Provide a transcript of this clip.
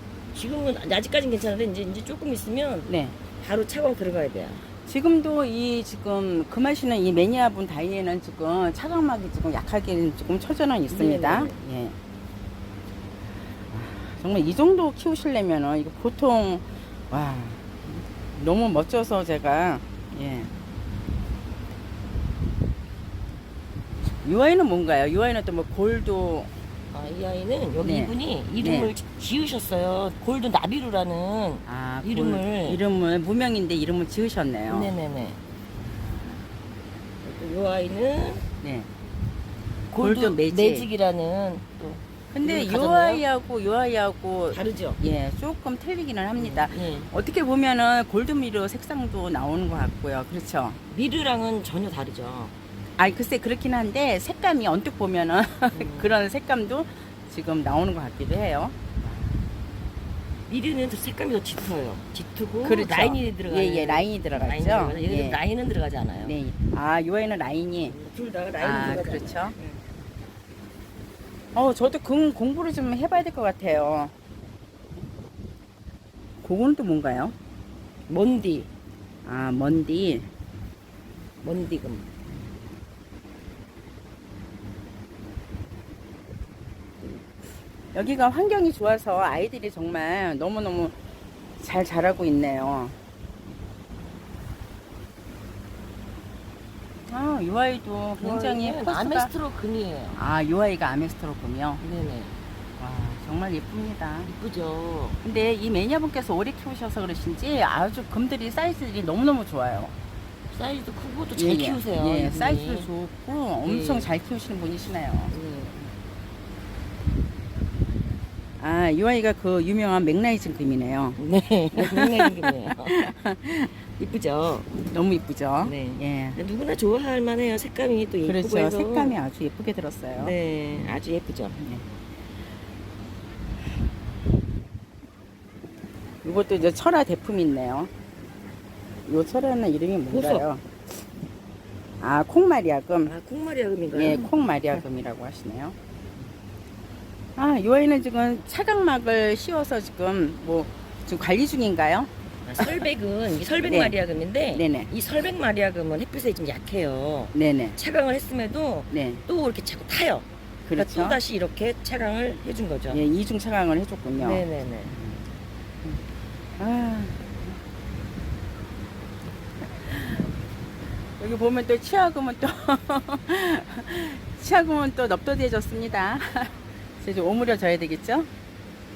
지금은 아직까진 괜찮은데 이제 이제 조금 있으면 네. 바로 차광 들어가야 돼요. 지금도 이 지금 금하시는 이 매니아분 다이에는 지금 차광막이 지금 약하게 조금 처져는 있습니다. 네 네. 예. 아, 정말 이 정도 키우시려면은 이거 보통 와 너무 멋져서 제가 예. 이 아이는 뭔가요? 이 아이는 또 뭐 골도 아, 이 아이는 여기 네. 이분이 이름을 지으셨어요. 골드 나비루라는. 아, 이름을- 골, 이름을 무명인데 이름을 지으셨네요. 네네네. 이 아이는 네. 골드, 골드 매직. 매직 이라는 또 근데 이름 요 가졌나요? 아이하고 요 아이하고 다르죠. 예 조금 틀리기는 합니다. 예. 어떻게 보면은 골드미르 색상도 나오는 것 같고요. 그렇죠. 미르랑은 전혀 다르죠. 아니 글쎄 그렇긴 한데 색감이 언뜻 보면은 음. 그런 색감도 지금 나오는 것 같기도 해요. 미르는 더 색감이 더 짙어요. 짙고 그렇죠. 라인이 들어가요. 예, 예, 라인이 들어가죠. 들어가요. 예. 라인은 들어가지 않아요. 네. 아, 요 아이는 라인이. 둘 다 라인은 아, 그렇죠. 예. 어, 저도 금 공부를 좀 해봐야 될 것 같아요. 그거는 또 뭔가요? 먼디, 아, 먼디. 먼디금. 여기가 환경이 좋아서 아이들이 정말 너무너무 잘 자라고 있네요. 아, 이 아이도 굉장히 포스가 아메스트로 금이에요. 아, 이 아이가 아메스트로군요. 네네. 와, 정말 예쁩니다. 이쁘죠. 근데 이 매니아분께서 오래 키우셔서 그러신지 아주 금들이 사이즈들이 너무너무 좋아요. 사이즈도 크고 또 잘 예, 예. 키우세요. 예, 이분이. 사이즈도 좋고 엄청 예. 잘 키우시는 분이시네요. 네. 아, 이 아이가 그 유명한 맥라이징 금이네요. 네. 국내금이에요. 이쁘죠. 너무 이쁘죠? 네. 예. 누구나 좋아할 만해요. 색감이 또 예쁘고 그렇죠. 해서. 색감이 아주 예쁘게 들었어요. 네, 아주 예쁘죠. 이것도 이제 철화 대품이 있네요. 이 철화는 이름이 뭔가요? 아, 콩마리아금. 아, 콩마리아금인가요? 예, 콩마리아금이라고 하시네요. 아, 이 아이는 지금 차각막을 씌워서 지금 뭐 지금 관리 중인가요? 아, 설백은 이게 설백 네. 마리아금인데 네네. 이 설백 마리아금은 햇빛에 좀 약해요. 네네. 차강을 했음에도 네. 또 이렇게 자꾸 타요. 그러니까 그렇죠. 또 다시 이렇게 차강을 해준 거죠. 예, 이중 차강을 해줬군요. 네네네. 아. 여기 보면 또 치아금은 또 치아금은 또 넙도대졌습니다. 이제 좀 오므려져야 되겠죠?